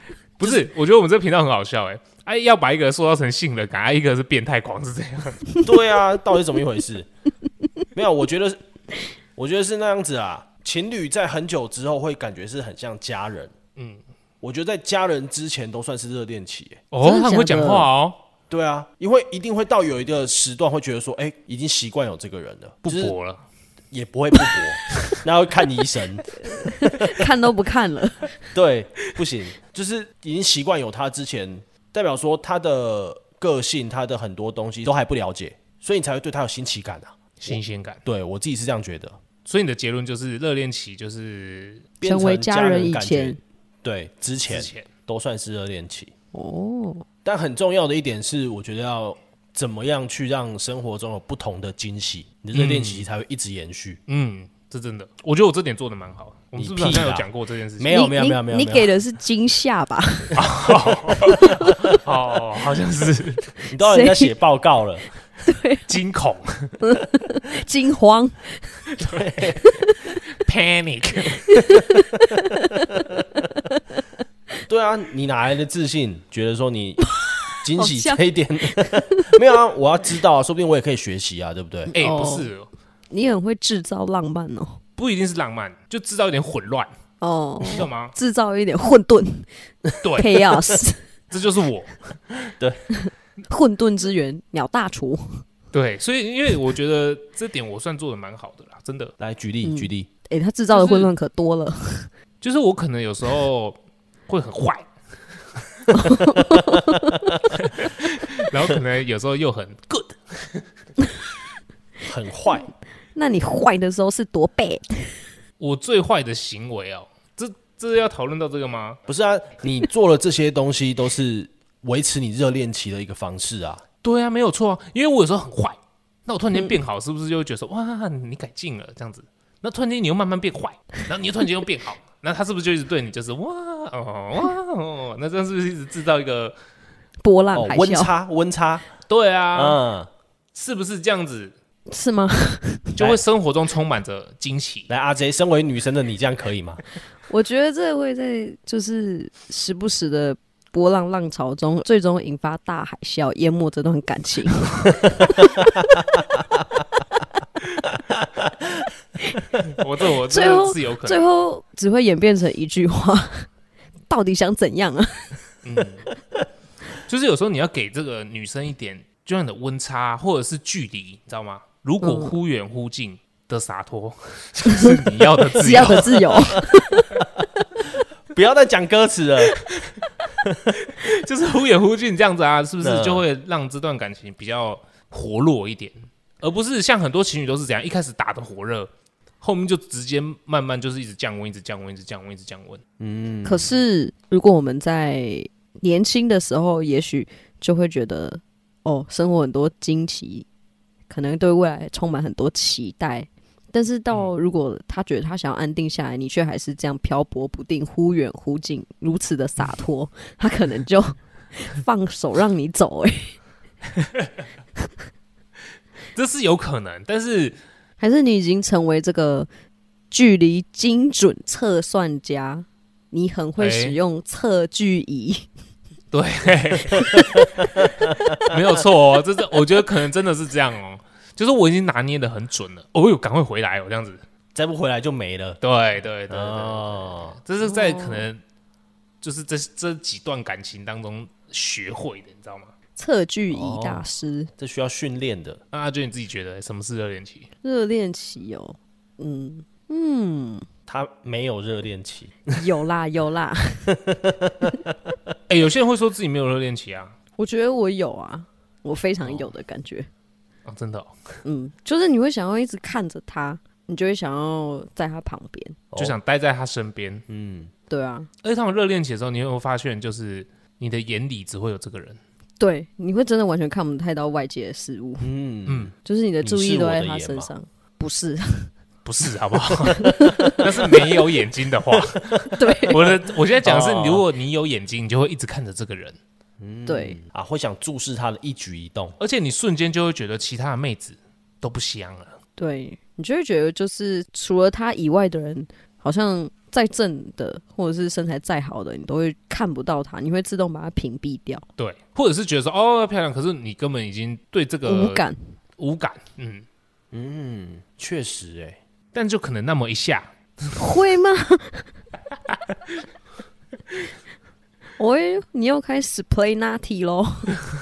不是，我觉得我们这个频道很好笑哎、哎，要把一个塑造成性冷感，哎，一个是变态狂，是这样。对啊，到底是怎么一回事？没有，我觉得，我觉得是那样子啊。情侣在很久之后会感觉是很像家人。嗯嗯，我觉得在家人之前都算是热恋期耶。哦，真的他很会假讲的话哦，对啊，因为一定会到有一个时段会觉得说，哎、已经习惯有这个人了，不就是搏了。也不会不搏， 那要看医生。看都不看了。对，不行，就是已经习惯有他之前，代表说他的个性，他的很多东西都还不了解，所以你才会对他有新奇感啊。新鲜感，对我自己是这样觉得。所以你的结论就是热恋期就是变成为家家人人以感觉前对之之前前都算是热恋期，哦，但很重要的一点是，我觉得要怎么样去让生活中有不同的惊喜，你的热嗯恋期才会一直延续。嗯，这真的，我觉得我这点做的蛮好的。我们你是不是好像屁啦有讲过这件事情？ 没有你没有你没有没有你没有给的是惊吓吧？ 哦，好像是你都要人家写报告了， 惊恐惊慌， panic。 对啊，你哪来的自信？觉得 说你惊喜好像这一点 没有啊？我要知道啊，说不定我也可以学习啊，对不对？哎，哦不是，你很会制造浪漫哦。不一定是浪漫，就制造一点混乱，哦，你懂吗？制造一点混沌对， chaos，这就是我。混沌之源鸟大厨。对，所以因为我觉得这点我算做的蛮好的啦，真的。来举例嗯举例，哎、他制造的混乱可多了。就是我可能有时候会很坏， 然后可能有时候又很 good，很坏，那你坏的时候是多 bad？我最坏的行为哦，这这要讨论到这个吗？不是啊？你做了这些东西都是维持你热恋期的一个方式啊。对啊，没有错啊，因为我有时候很坏，那我突然间变好，是不是就会觉得说哇，你改进了这样子？那突然间你又慢慢变坏，然后你又突然间又变好， 那他是不是就一直对你就是哇哦哇哦？那这样是不是一直制造一个波浪哦海，温啸、差温差，对啊？嗯，是不是这样子是吗？就会生活中充满着惊 喜？来阿 J，身为女生的你这样可以吗？我觉得这会在就是时不时的波浪浪潮中，最终引发大海啸，淹没这段感情。我这我这最后是有可最能，后只会演变成一句话： 到底想怎样啊？就是有时候你要给这个女生一点就像你的温差或者是距离，你知道吗？如果嗯忽远忽近的洒脱， 就是你要的自 只由要。的自由，不要再讲歌词了， 就是忽远忽近这样子啊，是不是嗯就会让这段感情比较活络一点，而不是像很多情侣都是这样，一开始打的火热，后面就直接慢慢就是一直降温，一直降温，一直降温，一直降温。嗯，可是如果我们在年轻的时候，也许就会觉得哦，生活很多惊奇，可能对未来充满很多期待。但是到如果他觉得他想要安定下来，你却还是这样漂泊不定、忽远忽近，如此的洒脱，他可能就放手让你走、哎，这是有可能，但是还是你已经成为这个距离精准测算家，你很会哎使用测距仪。对， 没有错哦，这是我觉得可能真的是这样哦，就是我已经拿捏的很准了，哦哟，赶快回来哦，这样子，再不回来就没了。对对对对哦，这是在可能就是这这几段感情当中学会的，你知道吗？测距仪大师，这需要训练的。那阿娟你自己觉得什么是热恋期？热恋期哦，嗯嗯，他没有热恋期，有啦 有啦，哎、有些人会说自己没有热恋期啊，我觉得我有啊，我非常有的感觉，啊，真的、哦，嗯，就是你会想要一直看着他，你就会想要在他旁边，就想待在他身边。嗯，对啊，而且他们热恋期的时候，你会发现，就是你的眼里只会有这个人，对，你会真的完全看不太到外界的事物，嗯嗯嗯，就是你的注意都在他你是我的眼身吗上，不是， 不是，好不好？ 那是没有眼睛的话，对我的我现在讲的是，哦如果你有眼睛，你就会一直看着这个人，对，啊，会想注视他的一举一动。而且你瞬间就会觉得其他的妹子都不香了。对，你就会觉得就是除了他以外的人，好像再正的或者是身材再好的，你都会看不到他，你会自动把他屏蔽掉，对，或者是觉得说哦漂亮，可是你根本已经对这个无感。无感，嗯，嗯，确实，哎，但就可能那么一下，会吗？ 喂，你又开始 play naughty 喽？